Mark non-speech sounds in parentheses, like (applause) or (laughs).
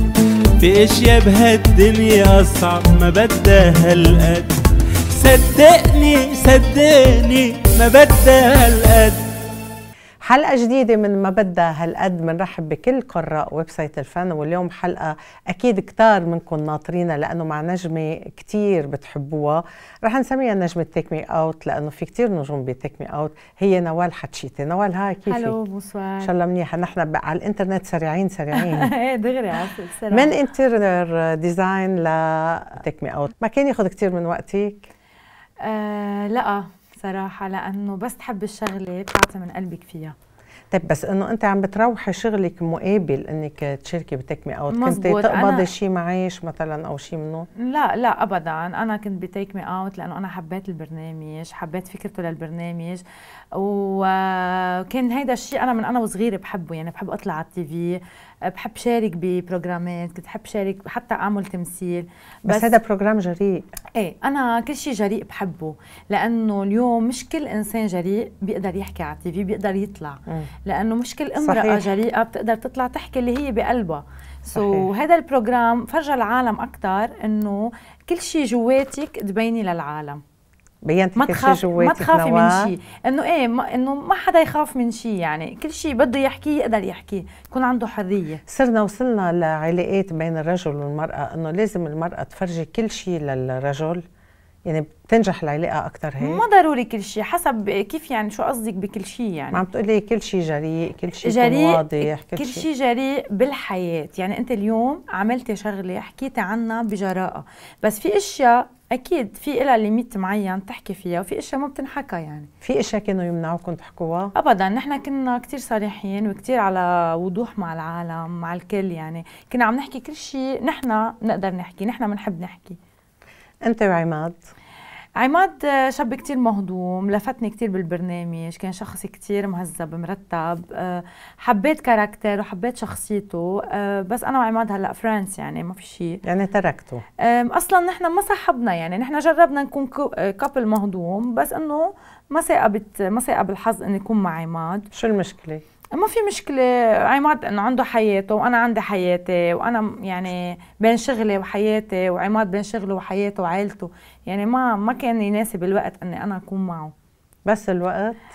في أشياء بهالدنيا أصعب ما بدها هالقد. صدقني صدقني ما بدها هالقد. حلقة جديدة من ما بدها هالقد بنرحب بكل قراء ويب سايت الفن واليوم حلقة أكيد كتار منكم ناطرينها لأنه مع نجمة كتير بتحبوها. رح نسميها نجمة تيك مي أوت لأنه في كتير نجوم بتيك مي أوت هي نوال حتشيتي نوال هاي كيفك؟ هلو بونسوار. إن شاء الله منيحة. نحن على الإنترنت سريعين سريعين. (laughs) إيه دغري السرعة. من انتيرير ديزاين لتيك مي أوت ما كان ياخذ كتير من وقتك؟ آه لأ. صراحة لأنه بس تحب الشغلة بتعطي من قلبك فيها. طيب بس إنه أنت عم بتروحي شغلك مقابل إنك تشاركي بتكمي اوت كنت تقبضي شيء معيش مثلا أو شيء منه؟ لا لا ابدا. أنا كنت بتيك مي اوت لأنه أنا حبيت البرنامج حبيت فكرته للبرنامج. وكان هيدا الشيء أنا من أنا وصغيرة بحبه يعني بحب أطلع على التي في. بحب شارك ببروجرامات كنت بحب شارك حتى أعمل تمثيل بس, بس هذا بروجرام جريء إيه أنا كل شيء جريء بحبه لأنه اليوم مش كل إنسان جريء بيقدر يحكي على التي في بيقدر يطلع مم. لأنه مش كل امرأة صحيح. جريئة بتقدر تطلع تحكي اللي هي بقلبها سو صحيح. هذا البروجرام فرجى العالم أكثر إنه كل شيء جواتك تبيني للعالم بينتي ما كل تخاف ما تخافي من. شيء إنه إيه ما إنه ما حدا يخاف من شيء يعني. كل شيء بده يحكيه يقدر يحكيه يكون عنده حرية. صرنا وصلنا لعلاقات بين الرجل والمرأة إنه لازم المرأة تفرجي كل شيء للرجل. يعني بتنجح العلاقة أكثر هيك. ما ضروري كل شيء حسب كيف يعني شو قصدك بكل شيء يعني. ما عم تقولي كل شيء جريء كل شيء جريء واضح كل شيء جريء بالحياة. يعني أنت اليوم عملتي شغلة حكيتي عنها بجراءة. بس في أشياء أكيد في إلها ليميت معين تحكي فيها وفي أشياء ما بتنحكى يعني. في إشياء كانوا يمنعوكم تحكوها؟ أبدا نحن كنا كتير صريحين وكتير على وضوح مع العالم مع الكل يعني. كنا عم نحكي كل شيء نحن نقدر نحكي نحن بنحب نحكي. أنت وعماد؟ عماد آه، شاب كتير مهضوم لفتني كتير بالبرنامج كان شخص كتير مهذب مرتب آه، حبيت كاركتر وحبيت شخصيته آه، بس أنا وعماد هلأ فريندز يعني ما في شيء يعني تركته. أصلا نحن ما صاحبنا يعني نحن جربنا نكون كابل مهضوم بس إنه ما ثاقبت ما ثاقب الحظ إني أكون مع عماد. شو المشكلة؟ ما في مشكلة. عماد إنه عنده حياته وأنا عندي حياتي وأنا يعني بين شغلي وحياتي وعماد بين شغله وحياته وعائلته يعني ما ما كان يناسب الوقت إني أنا أكون معه. بس الوقت؟